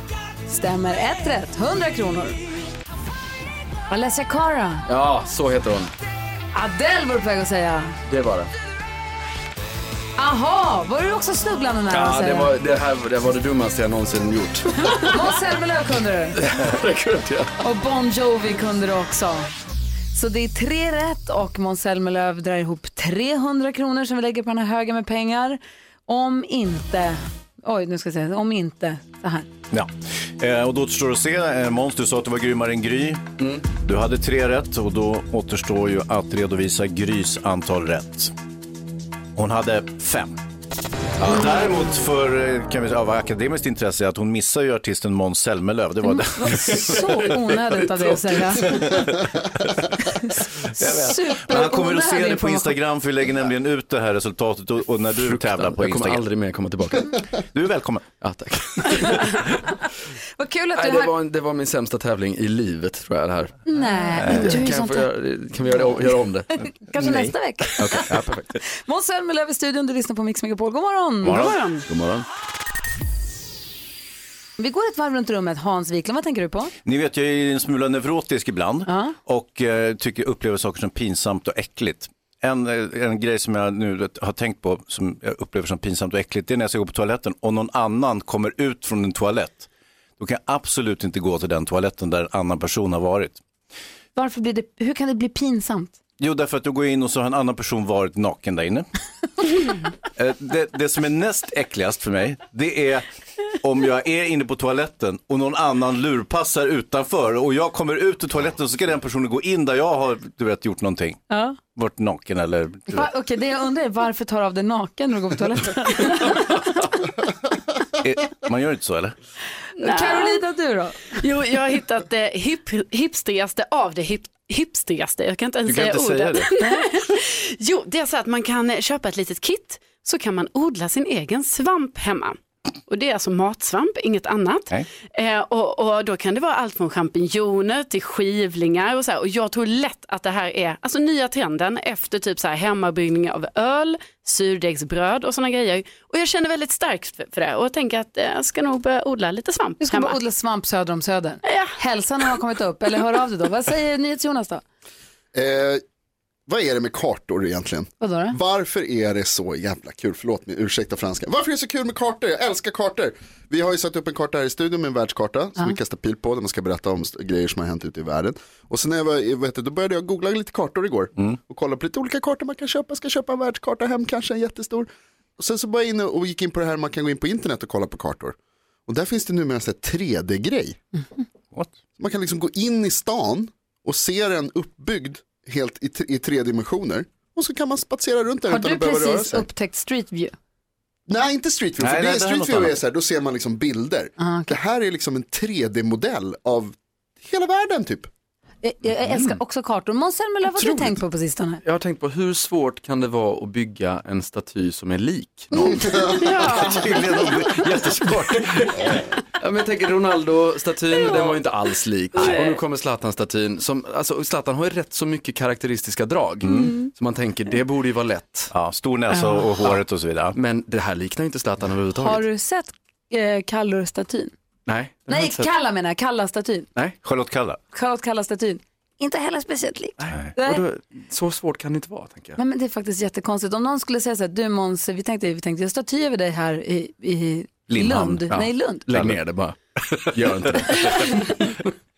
Stämmer ett rätt. 100 kronor. Alessia Cara. Ja, så heter hon. Adele var du på väg att säga. Det var det. Aha, var du också snubblande nära att Ja, det säga? var det, här, det var det dummaste jag någonsin gjort. Måns Zelmerlöw kunde det kunde jag. du. Och Bon Jovi kunde du också. Så det är tre rätt och Måns Zelmerlöw drar ihop 300 kronor som vi lägger på den här högen med pengar. Om inte... Oj, nu ska jag säga om inte så här. Ja. Eh, Och då återstår att se, eh, Måns, du sa att du var grymmare än Gry. Du hade tre rätt och då återstår ju att redovisa Grys antal rätt. Hon hade fem. Däremot för eh, kan vi, säga, av akademiskt intresse att hon missar ju artisten Måns Zelmerlöw. Det var Mm. det. Så onödigt av dig att säga. Men han kommer att Superonödig se det på information. Instagram för vi lägger nämligen ut det här resultatet och, och när du tävlar på Jag kommer Instagram. aldrig mer komma tillbaka. Du är välkommen. Ja, tack. Vad kul att du Nej, är det, här. var, en- det var min sämsta tävling i livet tror jag det här. Nej, du är kan, ju jag sånt få där. göra, kan vi göra, om- göra om det? Kanske Nej. nästa vecka. Okej, ja, perfekt. Måns Zelmerlöw i studion, du lyssnar på Mix Megapol. God morgon! God morgon. Vi går ett varv runt rummet. Hans Wiklund, vad tänker du på? Ni vet, jag är en smula neurotisk ibland och eh, tycker upplever saker som pinsamt och äckligt. En, eh, en grej som jag nu vet, har tänkt på som jag upplever som pinsamt och äckligt det är när jag ska gå på toaletten och någon annan kommer ut från en toalett. Då kan jag absolut inte gå till den toaletten där en annan person har varit. Varför blir det, hur kan det bli pinsamt? Jo, därför att du går in och så har en annan person varit naken där inne. Eh, det, det som är näst äckligast för mig, det är om jag är inne på toaletten och någon annan lurpassar utanför och jag kommer ut ur toaletten så ska den personen gå in där jag har du vet, gjort någonting. Ja. Varit naken eller... du Va, okej, det jag undrar är varför tar du av dig naken när du går på toaletten? vet. Eh, Man gör inte så eller? Carolina, du då? Jo, jag har hittat det hip, hipstrigaste av det hip, hipstrigaste. Jag kan inte ens Du kan säga inte ordet. säga jo, det är så att man kan eh, köpa ett litet kit så kan man odla sin egen svamp hemma. Och det är alltså matsvamp, inget annat. Eh, och, och då kan det vara allt från champinjoner till skivlingar och så här. Och jag tror lätt att det här är alltså nya trenden efter typ så här hemmabryggning av öl, surdegsbröd och sådana grejer. Och jag känner väldigt starkt för, för det och jag tänker att eh, jag ska nog börja odla lite svamp Du ska bara odla svamp söder om Söder. Hälsan har kommit upp, eller hör av dig då. Vad säger NyhetsJonas då? Eh, vad är det med kartor egentligen? Vadå då? Varför är det så jävla kul? Förlåt mig, ursäkta franskan. Varför är det så kul med kartor? Jag älskar kartor. Vi har ju satt upp en karta här i studion med en världskarta som Ja. vi kastar pil på där man ska berätta om st- grejer som har hänt ute i världen. Och sen när jag var, i- vet du, då började jag googla lite kartor igår och kolla på lite olika kartor man kan köpa. Jag ska köpa en världskarta hem, kanske en jättestor. Och sen så var jag inne och gick in på det här man kan gå in på internet och kolla på kartor. Och där finns det numera en sån här 3D-grej. Så Man kan liksom gå in i stan och se den uppbyggd helt i, t- i tre dimensioner. Och så kan man spatsera runt där Har utan du att behöva röra precis sig. upptäckt Street View? Nej, inte Street View. Nej, för det nej, är det här är något Street View är annat. så här, då ser man liksom bilder. Ah, Det här är liksom en 3D-modell av hela världen typ. Jag, Mm. jag älskar också kartor. Måns Zelmerlöw, vad har du tänkt på på sistone? Jag har tänkt på hur svårt kan det vara att bygga en staty som är lik Mm. Ja. Tydligen jättesvårt. Ja, men jag tänker Ronaldo-statyn, den var ju inte alls lik. Nej. Och nu kommer Zlatan-statyn. Som, alltså, Zlatan har ju rätt så mycket karaktäristiska drag. Mm. Så man tänker, det borde ju vara lätt. Ja, stor näsa och- och håret och så vidare. Men det här liknar ju inte Zlatan överhuvudtaget. Har du sett eh, Kallur-statyn? Nej. den har jag Nej, inte sett. Kalla menar jag. Kalla-statyn. Nej. Charlotte Kalla. Charlotte Kalla-statyn. Inte heller speciellt lik. Nej. Och då, så svårt kan det inte vara, tänker jag. Nej, men det är faktiskt jättekonstigt. Om någon skulle säga så här, du Måns, vi tänkte, vi tänkte göra staty över dig här i, i Lindhamn. Lund. Ja. Nej, Lund. Lägg ner det bara. Gör inte det.